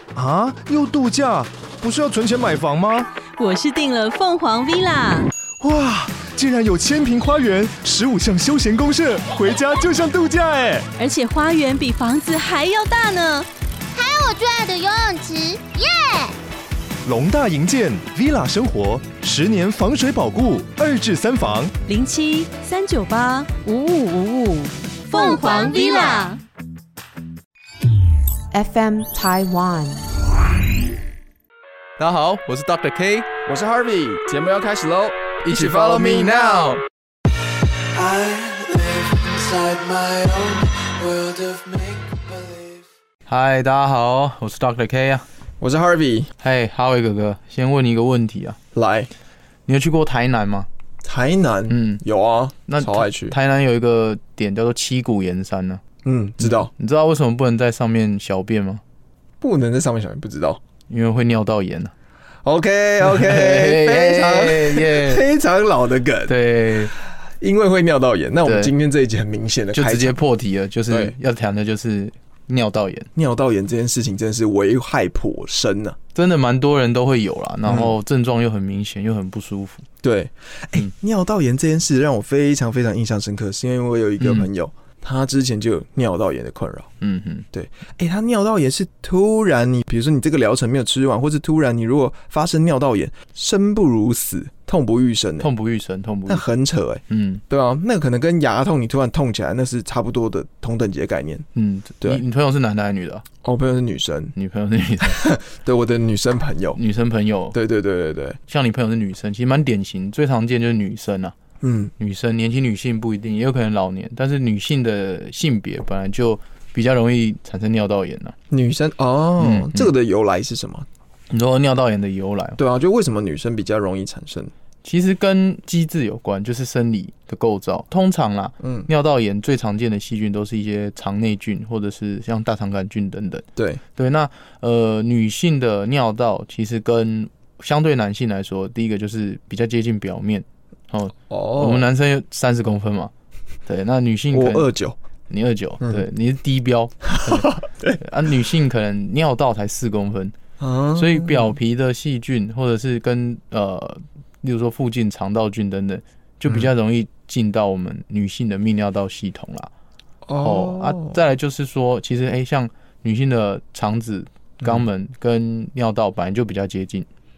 啊，又度假，不是要存钱买房吗？我是订了凤凰 villa。哇，竟然有千平花园、十五项休闲公社，回家就像度假哎！而且花园比房子还要大呢。还有我最爱的游泳池，耶、龙大营建 villa 生活，十年防水保固，二至三房。零七三九八五五五五，凤凰 villa。 FM Taiwan。大家好，我是 Dr. K，我是 Harvey，节目要开始喽，一一起 follow me now。 I live inside my own world of make believe. 嗨，大家好，我是 Dr. K 啊。我是 Harvey，嘿，哈维哥哥，先问你一个问题啊，来你有去过台南吗？台南，嗯，有啊，那超爱去，台南有一个点叫做七股岩山呢、嗯，知道，你知道为什么不能在上面小便吗？不能在上面小便，不知道。因为会尿到盐啊。 OK OK，非哎常 嘿耶非常老的梗，对，因为会尿道炎。那我们对今天这一集很明显的就开直接场，破题了，就是对要谈的就是尿道炎，尿道炎这件事情真的是危害颇深啊呐。真的蛮多人都会有嗯啦，然后症状又很明显，又很不舒服。对，哎嗯，尿道炎这件事让我非常非常印象深刻，是因为我有一个嗯朋友，他之前就有尿道炎的困扰。嗯哼，哎、他尿道炎是突然你，比如说你这个疗程没有吃完，或是突然你如果发生尿道炎，生不如死，痛不欲生、欸，痛不欲生，痛不欲那生。很扯哎、嗯对啊，那可能跟牙痛你突然痛起来，那是差不多的同等级的概念。嗯，对啊你你朋友是男的还是女的啊？哦，我朋友是女生，女朋友是 女的，对我的女生朋友，女生朋友，对对对对对，像你朋友是女生，其实蛮典型，最常见就是女生啊，嗯，女生年轻女性不一定，也有可能老年，但是女性的性别本来就比较容易产生尿道炎啊。女生哦，嗯嗯这个的由来是什么？你说尿道炎的由来，哦对啊，就为什么女生比较容易产生？其实跟机制有关，就是生理的构造。通常啦，嗯，尿道炎最常见的细菌都是一些肠内菌，或者是像大肠杆菌等等。对，对，那呃，女性的尿道其实跟相对男性来说，第一个就是比较接近表面。哦，哦，我们男生有三十公分嘛，对，那女性可我能二九，你二九，嗯对，你是 低标，对啊，女性可能尿道才四公分，啊所以表皮的细菌或者是跟呃，例如说附近肠道菌等等，就嗯比较容易进到我们女性的泌尿道系统啦。哦啊，再来就是说，其实哎、诶像女性的肠子、肛门跟尿道本来就比较接近，